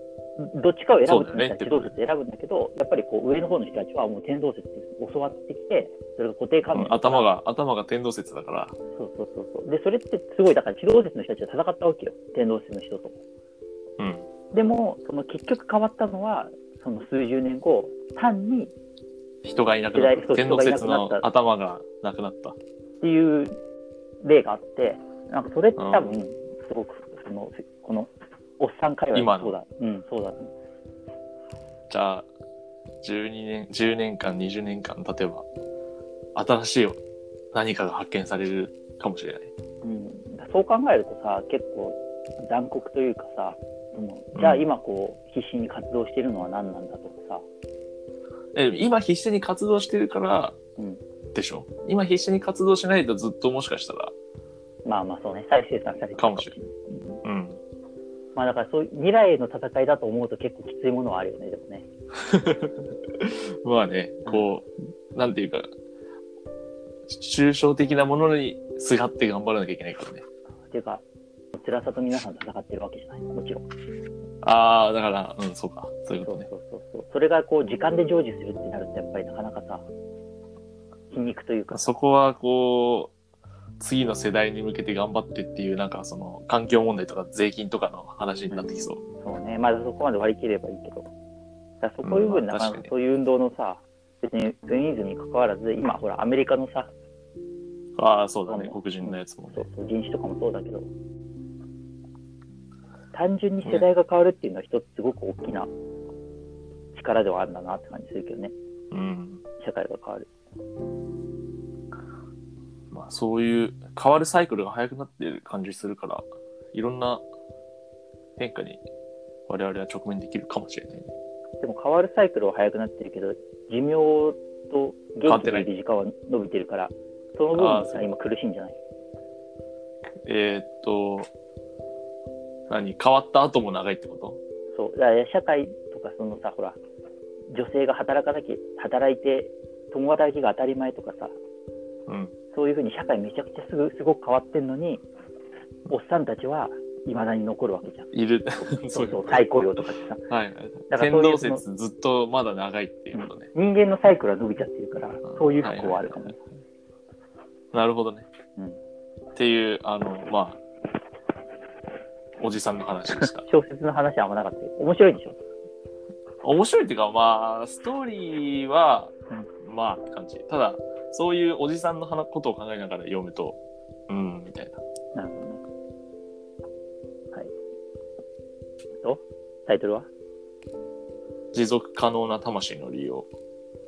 どっちかを選ぶってなったそうだよら地動ね説選ぶんだけど、やっぱりこう上の方の人たちはもう天動説って教わってきて、それが固定観う念、ん、頭が、頭が天動説だから。そうそうそうそう。で、それってすごい、だから地動説の人たちは戦ったわけよ、天動説の人と。うん。でも、その結局変わったのは、その数十年後、単にっ人がいなくなっ時代そた。う天動説人がいなのくなった頭がなくなった。ていう例があって、なんかそれって多分、すごく、その、このおっさん界隈今のそうだ。うん、そうだ。じゃあ、12年、10年間、20年間経てば、新しい何かが発見されるかもしれない。うん、そう考えるとさ、結構残酷というかさ、うんじゃあうん今こう、必死に活動してるのは何なんだとかさ、え今必死に活動してるから、うんでしょ今必死に活動しないとずっともしかしたら、まあまあそうね、再生産されてるかもしれない。うんうん。まあだからそういう未来への戦いだと思うと結構きついものはあるよね、でもね。まあね、こう、なんていうか、抽象的なものにすがって頑張らなきゃいけないからね。っていうか、辛さと皆さん戦ってるわけじゃない、もちろん。ああ、だから、うん、そうか。そういうこそとうね。そうそうそう。それがこう、時間で成就するってなると、やっぱりなかなかさ、筋肉というか、そこは、こう、次の世代に向けて頑張ってっていう、なんかその、環境問題とか税金とかの話になってきそう。そうね、まだそこまで割り切ればいいけど、だからそこいう部うん分、まあなか確かなかにそういう運動のさ、別にフェミニズムに関わらず、今、ほら、アメリカのさ、ああ、そうだね。うん黒人のやつもねそうそう人種とかもそうだけど、単純に世代が変わるっていうのは、一つすごく大きな力ではあるんだなって感じするけどね、うん。社会が変わる。まあ、そういう、変わるサイクルが早くなってる感じするから、いろんな変化に我々は直面できるかもしれないね。でも変わるサイクルは早くなってるけど、寿命と元気でいる時間は伸びてるから、そのあー分そさ、う今苦しいんじゃないえーっと、何変わった後も長いってことそう、だから社会とか、そのさ、ほら、女性が働かなきゃ、働いて、共働きが当たり前とかさ、うん。そういうふうに社会めちゃくちゃすぐすごく変わってんのに、おっさんたちはいまだに残るわけじゃん。いる。 そうそう、はい再雇用とかでさ、はい。だか天らそうい動うその説ずっとまだ長いっていうことね。人間のサイクルは伸びちゃってるからうん、そういう不幸はあるかもね。なるほどね。うんっていう、あの、まあ、おじさんの話で した。小説の話はあんまなかったけど、面白いでしょ。面白いっていうか、まあ、ストーリーは、まあって感じ。ただ、そういうおじさんの話ことを考えながら読むと、うん、みたいな。なるほどね。はい。と、タイトルは持続可能な魂の利用。は